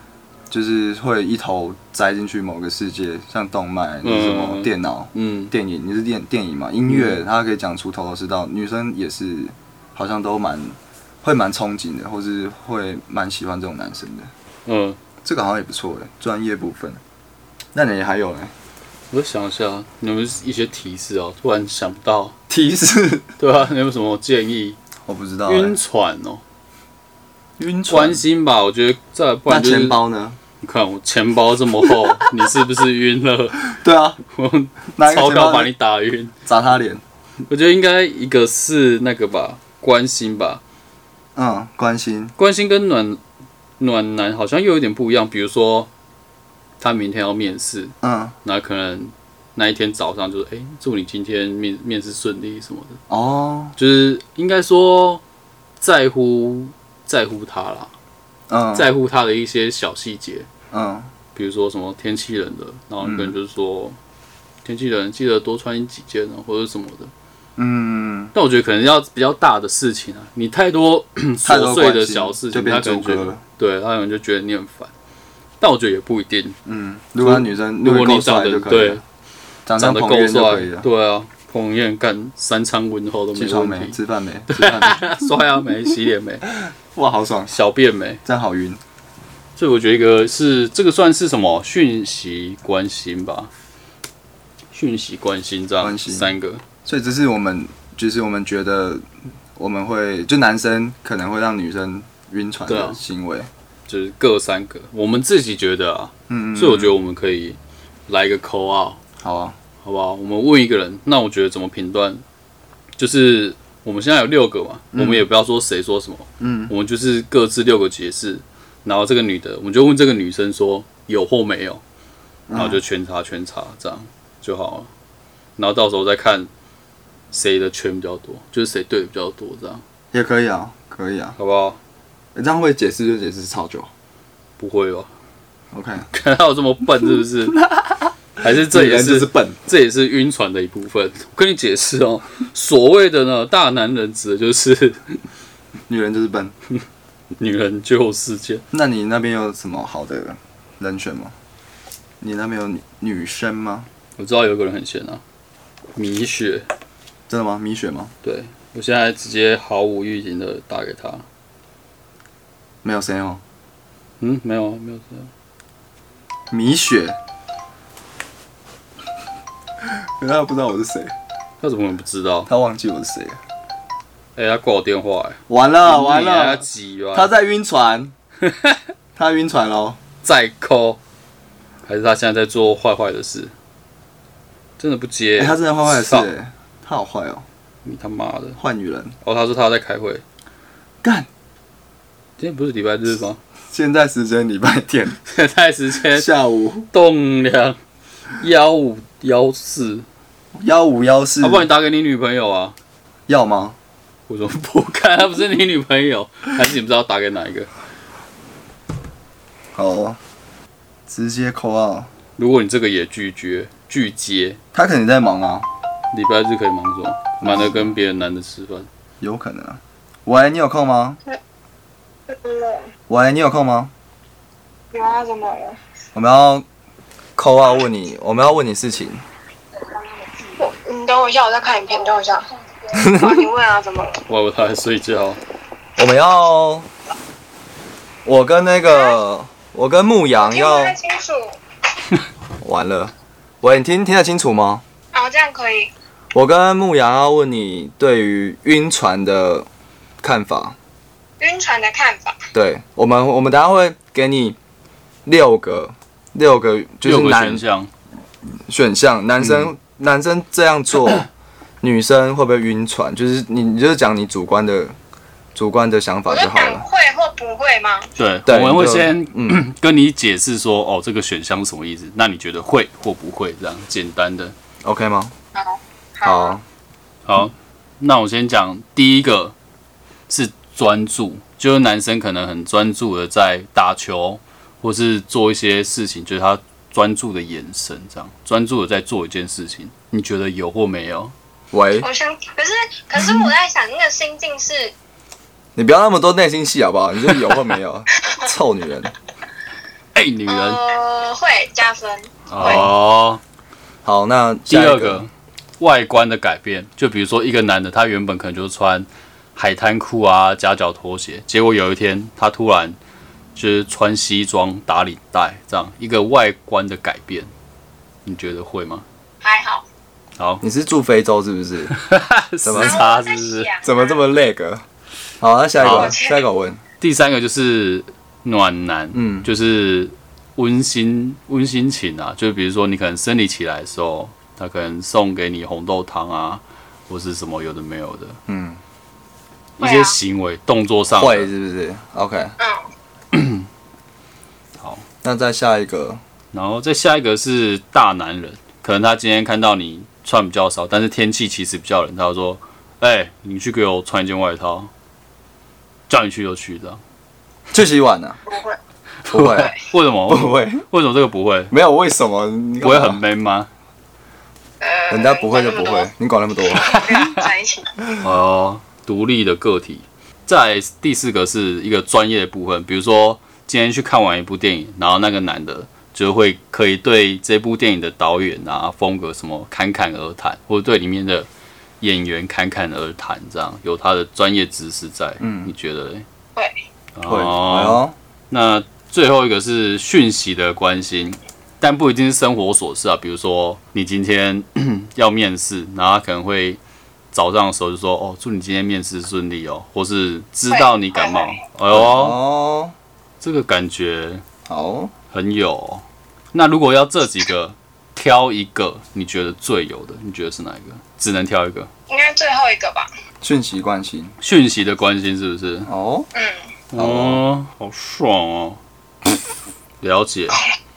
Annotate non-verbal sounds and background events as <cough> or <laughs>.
就是会一头栽进去某个世界，像动漫、你是什么嗯电脑、嗯，电影，你是电电影嘛，音乐，他可以讲出头头是道，女生也是好像都蛮会蛮憧憬的，或是会蛮喜欢这种男生的，嗯，这个好像也不错哎，专业部分。那你还有呢？我想一下，你们一些提示哦，突然想不到， <laughs> 提示对啊，你有没有什么建议？我不知道、晕欸，船哦，晕关心吧，我觉得再不那然就是钱，包呢？你看我钱包这么 <laughs> 厚，你是不是晕了？对啊，我 <laughs> 拿一个超钱高包把你打晕。砸他脸。我觉得应该一个是那个吧，关心吧，嗯，关心关心跟暖暖男好像又有点不一样。比如说，他明天要面试，嗯那可能那一天早上就是，哎、祝你今天面面试顺利什么的，哦就是应该说在乎在乎他啦，嗯在乎他的一些小细节，嗯比如说什么天气冷了，然后你可能就是说、天气冷，记得多穿几件啊，或者什么的。嗯，但我觉得可能要比较大的事情啊，你太 <coughs> 多太多琐碎关的心小事就情，他变可能纠觉葛得了。对，他可能就觉得你很烦。但我觉得也不一定，嗯，如果女生如果够你长帅得就可以对了，长长相得彭够于晏就可以帅，了。对啊，彭于晏干三餐温厚都起没床问 <laughs> 没？题，啊吃饭没？吃饭没？刷牙没，洗脸没，哇，好爽！小便没，真好晕。所以我觉得一个是这个算是什么讯息关心吧，讯息关心这样关心三个，所以这是我们，就是我们觉得我们会，就男生可能会让女生晕船对啊的行为。就是各三个，我们自己觉得啊，嗯，嗯所以我觉得我们可以来一个 call out，好啊，好不好？我们问一个人，那我觉得怎么评断？就是我们现在有六个嘛，我们也不要说谁说什么，嗯，我们就是各自六个解释。然后这个女的，我们就问这个女生说有或没有，然后嗯就圈叉圈叉这样就好了。然后到时候再看谁的圈比较多，就是谁对的比较多，这样也可以啊，可以啊，好不好？这样会解释就解释超久。不会吧？ OK， <laughs> 看到我这么笨是不是？ <laughs> 还是这也人就是是笨，这也是晕船的一部分。我跟你解释 <laughs> 哦，所谓的呢大男人指的就是女人就是笨。女人救世界。那你那边有什么好的人选吗？你那边有女女生吗？我知道有一个人很闲啊，米雪。真的吗？米雪吗？对我现在直接毫无预警的打给他。没有声音哦。嗯，没有啊，没有这样。米雪， <laughs> 可是他不知道我是谁，他怎么可能不知道？他忘记我是谁了。哎、他挂我电话、哎，完了完你还要了，急吧？他在 <laughs> 晕船，他晕船喽。再抠，还是他现在在做坏坏的事？真的不接、欸他真的坏坏的事、操欸，他好坏哦，你他妈的！坏女人。哦，他说他在开会。干！今天不是礼拜日吗？现在时间礼拜天 <laughs> 现在时间下午栋梁幺五幺四，幺五幺四要、，不然你打给你女朋友啊？要吗？我说不看，她不是你女朋友， <laughs> 还是你不知道打给哪一个？好哦，直接扣啊！如果你这个也拒绝拒接，他肯定在忙啊，礼拜日可以忙什么？忙着跟别的男的吃饭。有可能啊。喂，你有空吗？嗯，喂，你有空吗？然后怎么了？我们要扣啊，问你，我们要问你事情。我你等我一下，我在看影片，等我 <laughs> 一下。啊你问啊，怎么了？哇，我他在睡觉。我们要，我跟那个，我跟牧羊听不太清楚。完了。喂，你听听得清楚吗？好，这样可以。我跟牧羊要问你对于晕船的看法。晕船的看法，对我们，我们等一下会给你六个六个就是六个男选项，嗯选项，男生、男生这 <coughs> 样做，女生会不会晕船？就是你你就是讲你主观的主观的想法我就就好想了。会或不会吗？对，对我们会就先嗯 <clears throat> 跟你解释说，哦，这个选项是什么意思？那你觉得会或不会？这样简单的。 ，OK 吗？好，啊好，啊好，那我先讲第一个是专注，就是男生可能很专注的在打球，或是做一些事情，就是他专注的眼神，这样专注的在做一件事情。你觉得有或没有？喂，我想，可是可是我在想，那个心境是你不要那么多内心戏好不好？你就有或 <laughs> 没有，臭女人。哎、女人呃会加分，哦。好，那第下一二个外观的改变，就比如说一个男的，他原本可能就是穿海滩裤啊、夹脚拖鞋，结果有一天他突然就是穿西装、打领带，这样一个外观的改变，你觉得会吗？还好。好，你是住非洲是不是？什么么差是不然后我在是？想啊怎么这么累个？好，那下一好个，下一个我问。第三个就是暖男，嗯就是温馨温馨情啊，就比如说你可能生理期来的时候，他可能送给你红豆汤啊，或是什么有的没有的，嗯，一会些啊行为、动作上的会是不是？OK，嗯，那再下一个，然后再下一个是大男人，可能他今天看到你穿比较少，但是天气其实比较冷，他就说：“哎、你去给我穿一件外套。”叫你去就去的，去洗碗 <laughs> 呢？不会，不会，为什么？ <laughs> 不会，为什么这个不会？没有为什么？你干不嘛会哦很 man 吗？呃， <laughs> 人家不会就不会，你管那 <laughs> 么多？不要在一起。哦，独立的个体。再来第四个是一个专业的部分，比如说今天去看完一部电影，然后那个男的就会可以对这部电影的导演啊、风格什么侃侃而谈，或者对里面的演员侃侃而谈，这样有他的专业知识在。嗯你觉得嘞？会会，哎哦，呦，那最后一个是讯息的关心，但不一定是生活琐事啊，比如说你今天要面试，然后他可能会早上的时候就说哦，祝你今天面试顺利哦，或是知道你感冒，哎呦，哦，这个感觉好哦，很有哦。那如果要这几个挑一个，你觉得最有的，你觉得是哪一个？只能挑一个。应该最后一个吧。讯息关心，讯息的关心是不是？哦，嗯，好哦，好爽哦！ <coughs> 了解，